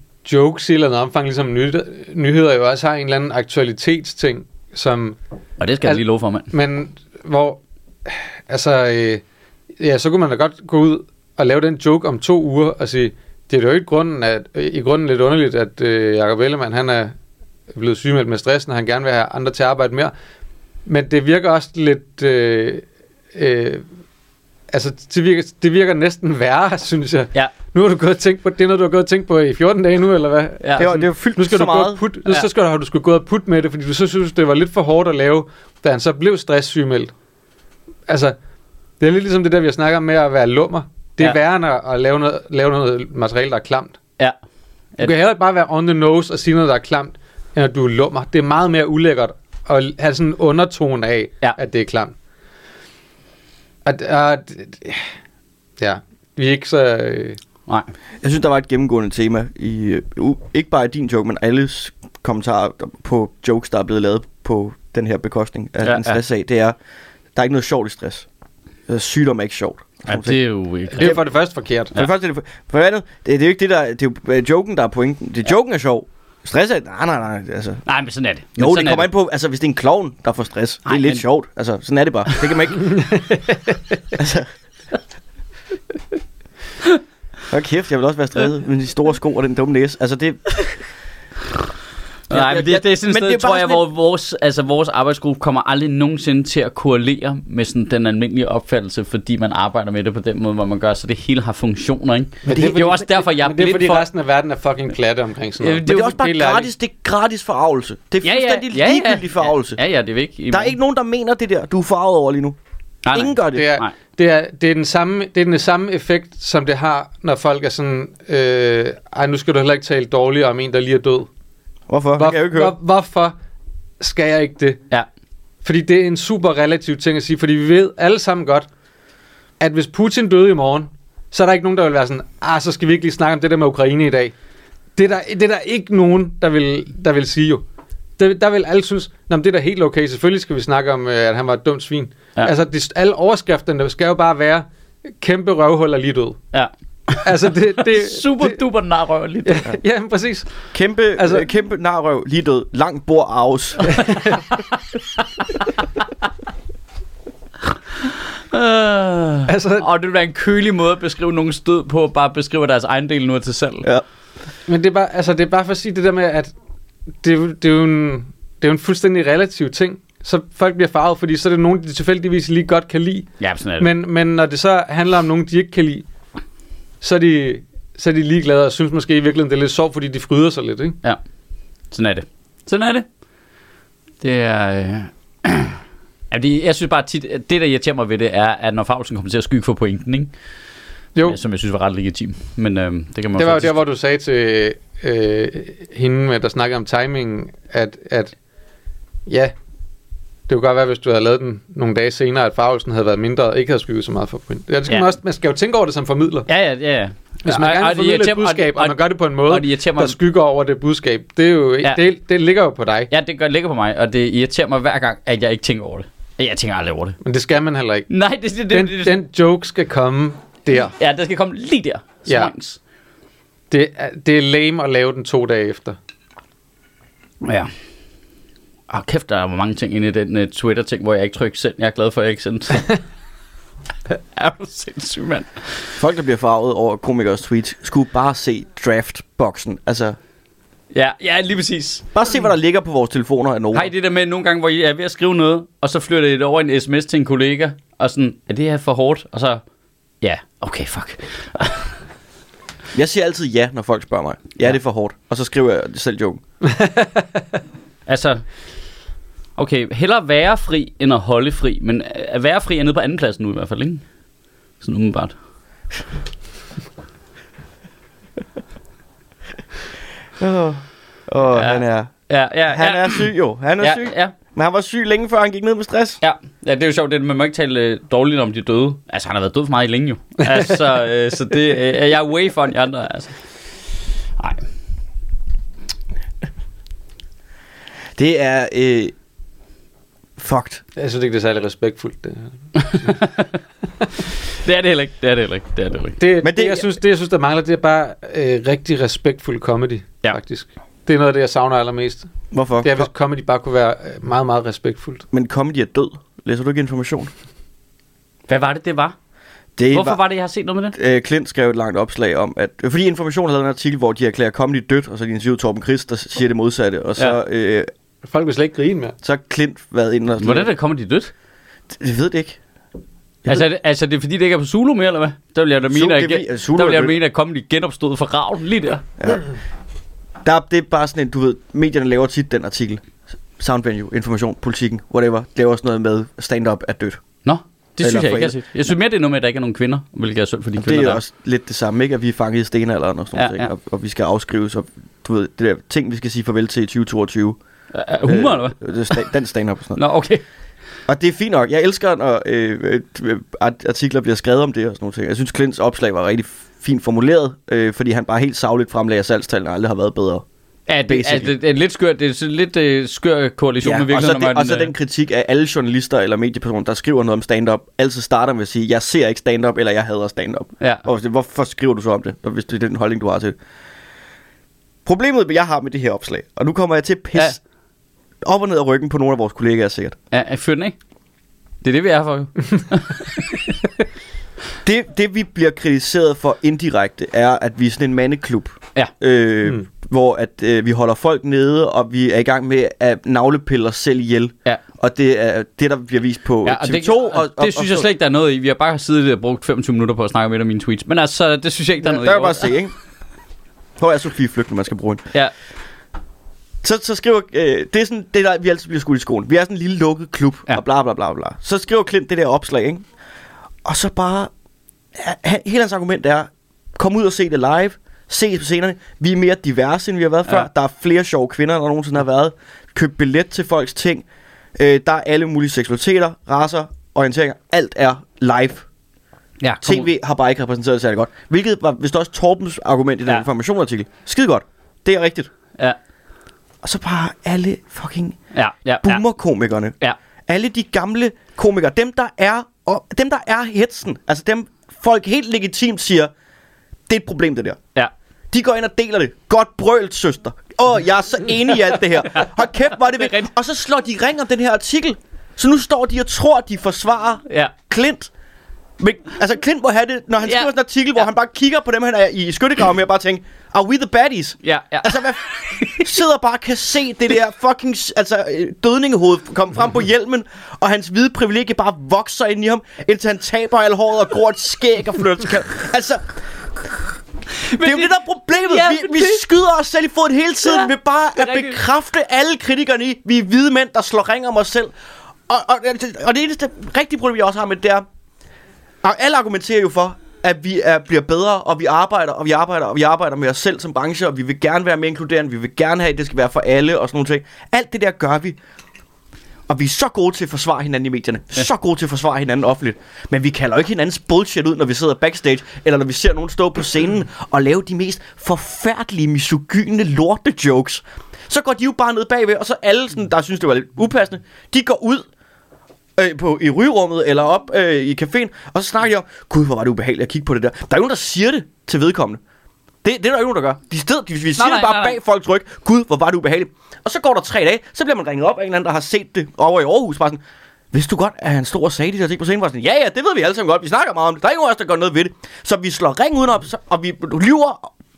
jokes i et eller andet omfang, ligesom nyheder, nyheder jo også har en eller anden aktualitetsting, som, og det skal jeg lige love for, mand. men hvor, altså, øh, ja, så kunne man da godt gå ud og lave den joke om to uger og sige, det er jo ikke grunden, at, øh, i grunden lidt underligt, at øh, Jacob Ellemann, han er blevet sygemeldt med stressen, og han gerne vil have andre til at arbejde mere. Men det virker også lidt... Øh, øh, altså, det virker, det virker næsten værre, synes jeg. Ja, Nu har du gået og tænkt på, det er noget, du har gået og tænkt på i 14 dage nu, eller hvad? ja. det, var, det var fyldt Nu skal så du meget. putte, Ja. så skal du, har du skulle gå og putte med det, fordi du så synes, det var lidt for hårdt at lave, da han så blev stresssygemeldt. Altså, det er lidt ligesom det der, vi har snakket om med at være lummer. Det er Ja. værre end at at lave noget, lave noget materiale, der er klamt. ja. Du kan heller ikke bare være on the nose og sige noget, der er klamt, end at du er lummer. Det er meget mere ulækkert at have sådan en undertone af, Ja. at det er klamt. Og, og, ja, vi er ikke så... Øh, Nej. Jeg synes, der var et gennemgående tema i, øh, u- ikke bare i din joke, men alles kommentarer på jokes, der er blevet lavet på den her bekostning af Ja, ja, en stresssag. Det er, der er ikke noget sjovt i stress. Øh, Sygdom er ikke sjovt. Ja, det er jo ikke... det er for det første forkert. For det første er det, for det andet, det, det er jo ikke det der, det er jo joken, der er pointen. Det er joken er sjov. Stress er, nej, nej, nej, altså. Nej, men sådan er det. Men Jo, det er kommer an på, altså hvis det er en klovn, der får stress, det Nej, er lidt men- sjovt. Altså, sådan er det bare. Det kan man ikke... altså... Hold kæft, jeg vil også være stresset med de store sko og den dumme næse. Altså, det... Nej, men det, det er sådan et Men sted, det er tror jeg, hvor vores, altså, vores arbejdsgruppe kommer aldrig nogensinde til at korrelere med sådan den almindelige opfattelse, fordi man arbejder med det på den måde, hvor man gør, så det hele har funktioner, ikke? Men det, det, er jo også derfor, jeg er men det er blind fordi for... resten af verden er fucking platte omkring sådan Ja, noget. det Men er det jo er også bare gratis, det er gratis forarvelse. Det er fuldstændig ligegyldig forarvelse. Ja, ja, det er ikke... Der er ikke nogen, der mener det der, du er forarvet over lige nu. nej, nej. Ingen gør det. Det er, Nej. det, er, det, er den samme, det er den samme effekt, som det har, når folk er sådan, øh, ej, nu skal du heller ikke tale dårligt om en, der lige er død. Hvorfor? Hvor, kan jeg ikke høre. hvor, hvorfor skal jeg ikke det? Ja. Fordi det er en super relativ ting at sige, fordi vi ved alle sammen godt, at hvis Putin døde i morgen, så er der ikke nogen, der vil være sådan, ah, så skal vi ikke lige snakke om det der med Ukraine i dag. Det er der, det er der ikke nogen, der vil, der vil sige jo. Det, der vil alle synes, Nå, det er da helt okay, selvfølgelig skal vi snakke om, øh, at han var et dumt svin. Ja. Altså, det, alle overskrifterne der skal jo bare være, kæmpe røvhul er lige død. Ja. Altså, det, det, Super det, duper narrøv lige. ja, ja, præcis. Kæmpe, altså, øh, kæmpe narrøv, lige død. Langt bord arves. Øh. Altså- og det vil være en kølig måde at beskrive nogen stød på, bare at beskrive deres egen del nu til salg. ja. Men det er bare, altså, det er bare for at sige det der med, at det, er det, er jo en, det er jo en fuldstændig relativ ting. Så folk bliver farvet, fordi så er det nogen, de tilfældigvis lige godt kan lide. Ja, sådan er det. Men, men når det så handler om nogen, de ikke kan lide, så er de, så er de ligeglade og synes måske i virkeligheden, det er lidt sjovt, fordi de fryder sig lidt, ikke? Ja, sådan er det. Sådan er det. Det er... Øh... Ja, det, jeg synes bare tit, at det der irriterer mig ved det, er, at når Fagsen kommer til at skygge for pointen, ikke? Jo, som jeg synes var ret legitim. Men øh, det kan man det var jo faktisk... der, hvor du sagde til øh, hende, med, der snakkede om timingen, at, at ja, det kunne godt være, hvis du havde lavet den nogle dage senere, at farvelsen havde været mindre og ikke havde skygget så meget for point. Ja, det skal Ja. man, også, man skal jo tænke over det som formidler. Ja, ja, ja, ja. Hvis man Og- gerne og vil det formidle et budskab, og, og- man gør det på en måde, Og det mig... der skygger over det budskab, det, er jo, Ja. ja. det, det ligger jo på dig. Ja, det gør ligger på mig, og det irriterer mig hver gang, at jeg ikke tænker over det. Jeg tænker aldrig over det. Men det skal man heller ikke. Nej, det, det, det, Den, det, den joke skal komme der. Ja, der skal komme lige der. Ja. Swangs. Det, er, det er lame at lave den to dage efter. Ja. Åh, kæft, der er mange ting inde i den uh, Twitter-ting, hvor jeg ikke trykker send. Jeg er glad for, at jeg ikke sendte. er du sindssyg, mand? Folk, der bliver farvet over komikers tweets, skulle bare se draftboxen. Altså, Ja, ja, lige præcis. bare se, hvad der ligger på vores telefoner af nogen. Har I det der med nogle gange, hvor I er ved at skrive noget, og så flytter I det over en sms til en kollega, og sådan, er det her for hårdt? Og så, ja, okay, fuck. Jeg siger altid ja, når folk spørger mig. Ja, det er for hårdt. Og så skriver jeg selv joken. Altså, okay, hellere være fri, end at holde fri. Men at være fri er nede på anden plads nu i hvert fald, ikke? Sådan umiddelbart. Åh, oh, Ja. han er... Ja, ja, Han ja. er syg jo. Han er ja, syg. ja, Men han var syg længe før han gik ned med stress. ja, ja, det er jo sjovt, det, man må ikke tale øh, dårligt om de døde. Altså, han har været død for meget længe jo. Altså, øh, så det, øh, jeg er way for de andre, altså. Nej. Det er... Øh, fucked. Jeg synes ikke, det er særlig respektfuldt. Det, Det er det heller ikke, det er det heller ikke, det er det heller ikke. det, Men det- det, jeg synes, det, jeg synes, der mangler, det er bare øh, rigtig respektfuld comedy, Ja. ja. faktisk. Det er noget af det, jeg savner allermest. Hvorfor? Det er, hvis comedy bare kunne være øh, meget, meget respektfuldt. Men comedy er død. Læser du ikke information? Hvad var det, det var? Det Hvorfor var det, jeg har set noget med det? Øh, Klint skrev et langt opslag om, at fordi Information havde lavet en artikel, hvor de erklærer comedy dødt, og så er de interviewet Torben Christ, der siger det modsatte, og så, ja. øh, Folk vil slet ikke grine mere. så har Klint været inde og... Hvordan er det kommer de dødt? Jeg ved det ikke. Jeg Altså, ved- er det, altså, det er fordi, det ikke er på Zulu mere, eller hvad? Der vil jeg da Zulu, mene, det er at, Zulu der vil jeg mene, at comedy genopstod fra raven lige der. Der, det er bare sådan en, du ved, medierne laver tit den artikel. Sound venue, information, politikken, whatever, laver sådan noget med stand-up er dødt. Nå, det synes Eller jeg ikke, jeg set. Jeg synes mere, det er noget med, at der ikke er nogen kvinder, hvilket er synd for de Og kvinder, det er der også lidt det samme, ikke? At vi er fanget i stenalderen og sådan Ja, ja, ting, ja. og, og, vi skal afskrives, og du ved, det der ting, vi skal sige farvel til i 2022. er. Er humor, eller hvad? Øh, det er sta- den stand-up og sådan noget. Nå, okay. Og det er fint nok. Jeg elsker, når øh, øh, art- artikler bliver skrevet om det og sådan noget ting. Jeg synes, Klints opslag var rigtig fint formuleret, øh, fordi han bare helt savligt fremlagde, at salgstallene aldrig har været bedre. Ja, det, altså, det er lidt skørt. Det er sådan lidt øh, skør koalition med og så, virkeligheden. det, og så den kritik af alle journalister eller mediepersoner, der skriver noget om stand-up, altid starter med at sige, jeg ser ikke stand-up, eller jeg hader stand-up. Ja. Og hvorfor skriver du så om det, hvis det er den holdning, du har til det? Problemet, jeg har med det her opslag, og nu kommer jeg til at pisse ja. Op og ned af ryggen på nogle af vores kollegaer sikkert. Ja, fyr den, ikke? Det er det, vi er for. jo. Det, det vi bliver kritiseret for indirekte, er, at vi er sådan en mandeklub. Ja. Øh, Mm. Hvor at, øh, vi holder folk nede, og vi er i gang med at navlepille os selv ihjel. Ja. Og det er det, der bliver vist på Ja, ja, og TV2. det, og, og, det synes jeg slet ikke, der er noget i. Vi har bare siddet og brugt 25 minutter på at snakke om et af mine tweets. Men altså, det synes jeg ikke, der er Der, noget der i. er bare at se, ikke? Hvor er Sofie Flygtning, man skal bruge hende. Ja, Så, så skriver, øh, det er sådan, det der, vi altid bliver skudt i skolen. Vi er sådan en lille lukket klub, Ja. og bla bla bla bla. Så skriver Klint det der opslag, ikke? Og så bare, han, hele hans argument er, kom ud og se det live, Se på scenerne. Vi er mere diverse, end vi har været Ja. før. Der er flere sjove kvinder, end der nogensinde har været. Køb billet til folks ting. Øh, der er alle mulige seksualiteter, raser, orienteringer. Alt er live. Ja. TV har bare ikke repræsenteret det særlig godt. Hvilket var vist også Torbens argument i den ja. informationartikel. Skide godt. Det er rigtigt. Ja, Og så bare alle fucking ja, ja, boomer-komikerne. ja. Alle de gamle komikere. Dem, der er, og dem, der er hetsen. Altså dem, folk helt legitimt siger, det er et problem, det der. ja. De går ind og deler det. Godt brølt, søster. Åh, jeg er så enig i alt det her. Hold kæft, hvor er det Det er. Og så slår de ring om den her artikel. Så nu står de og tror, at de forsvarer Ja. Clint. Men, altså, Clint må have det, når han Ja. skriver sådan en artikel, hvor Ja. han bare kigger på dem, han er i skyttegraven med, og bare tænker, are we the baddies? Ja, ja. Altså, hvad sidder bare og kan se det der fucking altså, dødningehoved komme frem på hjelmen, og hans hvide privilegie bare vokser ind i ham, indtil han taber al håret og gror et skæg og flytter til. Altså, det er jo det, der er problemet. Ja, vi, men vi det- skyder os selv i foden hele tiden Ja, ved bare at rigtigt. bekræfte alle kritikerne i, vi er hvide mænd, der slår ring om os selv. Og, og, og det eneste rigtige problem, jeg også har med det, er, alle argumenterer jo for, at vi er, bliver bedre, og vi arbejder, og vi arbejder, og vi arbejder med os selv som branche, og vi vil gerne være mere inkluderende, vi vil gerne have, at det skal være for alle, og sådan nogle ting. Alt det der gør vi. Og vi er så gode til at forsvare hinanden i medierne. Ja. Så gode til at forsvare hinanden offentligt. Men vi kalder jo ikke hinandens bullshit ud, når vi sidder backstage, eller når vi ser nogen stå på scenen og lave de mest forfærdelige, misogyne lorte jokes. Så går de jo bare ned bagved, og så alle, sådan, der synes, det var lidt upassende, de går ud øh, på, i rygerummet eller op øh, i caféen, og så snakker de om, gud, hvor var det ubehageligt at kigge på det der. Der er jo nogen, der siger det til vedkommende. Det, det er der ikke nogen, der gør. De, sted, de, vi siger nej, det bare nej, bag folks ryg. Gud, hvor var det ubehageligt. Og så går der tre dage, så bliver man ringet op af en eller anden, der har set det over i Aarhus. Bare sådan, hvis du godt, at han stod og sagde de der ting på scenen, var sådan, ja, ja, det ved vi alle sammen godt. Vi snakker meget om det. Der er ikke nogen af os, der gør noget ved det. Så vi slår ring udenom, og vi lyver